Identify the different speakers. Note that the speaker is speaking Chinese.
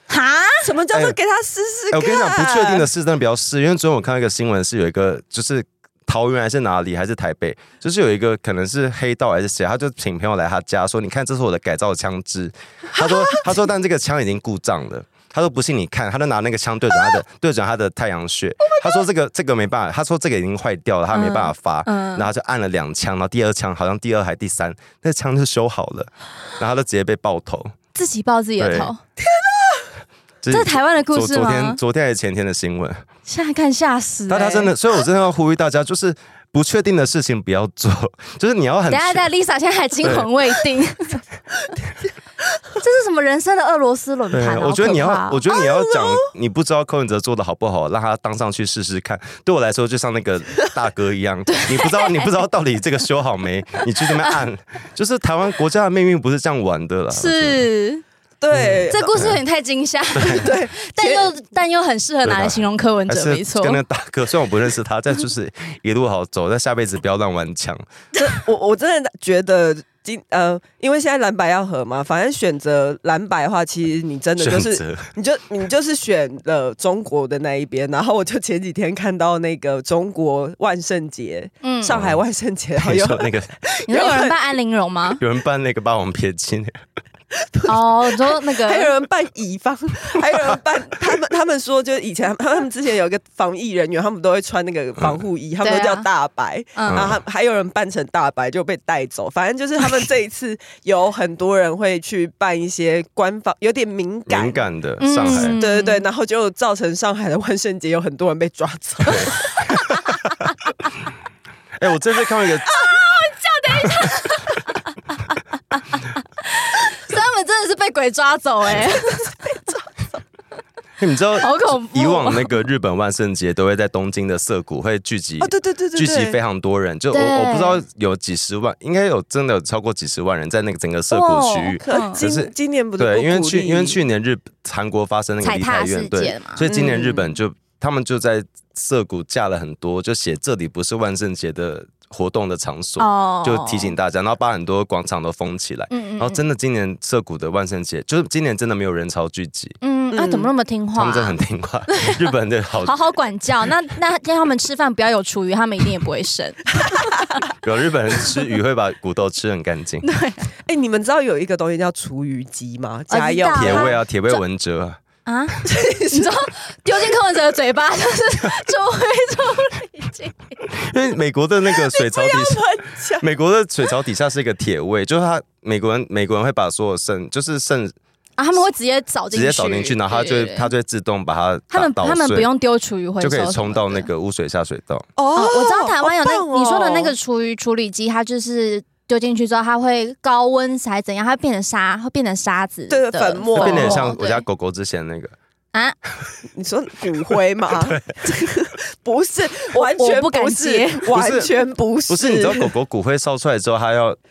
Speaker 1: 哈，
Speaker 2: 什么叫
Speaker 3: 哎
Speaker 2: 做
Speaker 3: 呦
Speaker 2: 给他试试
Speaker 3: 哎、
Speaker 2: 看？
Speaker 3: 我跟你讲，不确定的事真的不要试，因为昨天我看到一个新闻，是有一个就是桃园还是哪里还是台北，就是有一个可能是黑道还是谁，他就请朋友来他家说：“你看，这是我的改造枪支。”他说：“他说，但这个枪已经故障了。”他说：“不信你看。”他就拿那个枪对准他的，对准他的太阳
Speaker 1: ，Oh
Speaker 3: 穴。他说：“这个这个没办法。”他说：“这个已经坏掉了，他没办法发。
Speaker 1: 嗯
Speaker 3: 然后他就按了两枪，然后第二枪好像第二还第三，那枪就修好了，然后他就直接被爆头。
Speaker 1: 自己爆自己的头，
Speaker 3: 这
Speaker 1: 这是台湾的故
Speaker 3: 昨
Speaker 1: 事
Speaker 3: 昨天
Speaker 1: 吗？
Speaker 3: 昨天还是前天的新闻。
Speaker 1: 现在看吓死、欸！
Speaker 3: 大家真的，所以我真的要呼吁大家，就是不确定的事情不要做， 就是你要很
Speaker 1: 等一下，等一下，Lisa 现在还惊魂未定。这 是什么人生的俄罗斯轮
Speaker 3: 对
Speaker 1: 盘、啊？，
Speaker 3: 我觉得你
Speaker 1: 好可怕
Speaker 3: 要
Speaker 1: 哦，
Speaker 3: 我觉得你要讲，你不知道柯文哲做的好不好，让他当上去试试看。对我来说，就像那个大哥一 样，你不知道，你不知道到底这个修好没，你去那边 按，就是台湾国家的命运不是这样玩的啦。
Speaker 1: 是
Speaker 3: 嗯
Speaker 2: 对，
Speaker 1: 这故事有点太惊吓，
Speaker 2: 对，
Speaker 1: 但又但又很适合拿来形容柯文
Speaker 3: 我觉
Speaker 1: 哲，
Speaker 3: 得，
Speaker 1: 没
Speaker 3: 还是。
Speaker 1: 错
Speaker 3: 跟那个大哥，虽然我不认识他，但就是一路好走，但下辈子不要乱玩 枪。
Speaker 2: 这我我真的觉得今呃，因为现在蓝白要合嘛，反正选择蓝白的话，其实你真的
Speaker 3: 选
Speaker 2: 就是
Speaker 3: 择
Speaker 2: 你就你就是选了中国的那一边，然后我就前几天看到那个中国万圣节，
Speaker 1: 嗯，
Speaker 2: 上海万圣节，还
Speaker 1: 哎
Speaker 3: 你
Speaker 2: 有
Speaker 3: 说那个？
Speaker 1: 你说有人扮安陵容吗
Speaker 3: 有人办那个霸王别 姬，
Speaker 1: 哦，你说那
Speaker 2: 还有
Speaker 1: 个
Speaker 2: 人扮乙方，还有人扮他们他们说就是以前他们之前有一个防疫人员，他们都会穿那个防护衣，他们都
Speaker 1: 对啊
Speaker 2: 叫大白，
Speaker 1: 嗯
Speaker 2: 然后他还有人扮成大白就被带走，反正就是他们这一次有很多人会去办一些官方有点敏感。
Speaker 3: 敏感的上海。
Speaker 1: 嗯
Speaker 2: 对对对，然后就造成上海的万圣节有很多人被抓走。
Speaker 3: 哎、我这次看到一个
Speaker 1: 所以他们真的是被鬼抓走哎、
Speaker 3: 你知道，
Speaker 1: 好恐怖哦
Speaker 3: 以往那个日本万圣节都会在东京的涩谷会聚集，
Speaker 2: 哦，对对对对
Speaker 3: 聚集非
Speaker 2: 对，
Speaker 3: 常多人，就我
Speaker 1: 对
Speaker 3: 我不知道有几十万，应该有真的有超过几十万人在那个整个涩谷区域。
Speaker 2: 可
Speaker 1: 嗯
Speaker 3: 可是
Speaker 2: 今今年不是
Speaker 3: 对，
Speaker 2: 不
Speaker 3: 因为
Speaker 2: 鼓
Speaker 3: 去
Speaker 2: 励
Speaker 3: 因为去年日韩国发生那个
Speaker 1: 踩
Speaker 3: 梨
Speaker 1: 踏
Speaker 3: 泰
Speaker 1: 事
Speaker 3: 院，对
Speaker 1: 件嘛，
Speaker 3: 所以今年
Speaker 2: 嗯
Speaker 3: 日本就、他们就在涩谷架了很多，就写这里不是万圣节的活动的场所，
Speaker 1: 哦
Speaker 3: 就提醒大家，然后把很多广场都封起来。
Speaker 1: 嗯嗯
Speaker 3: 然后真的，今年涩谷的万圣节就是今年真的没有人潮聚集，
Speaker 1: 嗯，啊，怎么那么听话、
Speaker 3: 他们真的很听 话。日本的好
Speaker 1: 好好管教，那那让他们吃饭不要有厨余，他们一定也不会生。
Speaker 3: 有日本人吃鱼会把骨头吃很干 净，
Speaker 2: 哎、你们知道有一个东西叫厨余机吗？家用
Speaker 1: 哦知道
Speaker 3: 铁胃啊，铁胃文哲啊，
Speaker 1: 啊， 你知道丢进柯文哲的嘴巴就是就会出理经。
Speaker 3: 因为美国的那个水槽底下，
Speaker 2: 乱讲，
Speaker 3: 美国的水槽底下是一个铁胃，就是他美国人美国人会把所有剩就是剩
Speaker 1: 啊，他们会直接扫进
Speaker 3: 直接
Speaker 1: 去，
Speaker 3: 扫进去，然后他就
Speaker 1: 对
Speaker 3: 会
Speaker 1: 对对
Speaker 3: 他就会自动把它
Speaker 1: 他们
Speaker 3: 打捣
Speaker 1: 他们不
Speaker 3: 碎
Speaker 1: 用丢厨余回收
Speaker 3: 就
Speaker 1: 什
Speaker 3: 可
Speaker 1: 么的，
Speaker 3: 以冲到那个污水下水道。
Speaker 2: 哦
Speaker 1: 哦，我知道台湾有那、
Speaker 2: 好棒哦
Speaker 1: 你说的那个厨余处理机，它就是丢进去之后，它会高温还是怎样，它会变成沙，会变成沙子
Speaker 2: 对
Speaker 1: 的
Speaker 2: 粉末
Speaker 3: 就
Speaker 2: 哦
Speaker 3: 变得很像
Speaker 1: 对
Speaker 3: 我家狗狗之前那个，
Speaker 1: 啊，
Speaker 2: 你说骨灰 吗？ 不是，完
Speaker 1: 我
Speaker 2: 全
Speaker 1: 不敢
Speaker 2: 是
Speaker 1: 接，
Speaker 2: 完全不是，
Speaker 3: 不是你知道狗狗骨灰烧出来之后，它要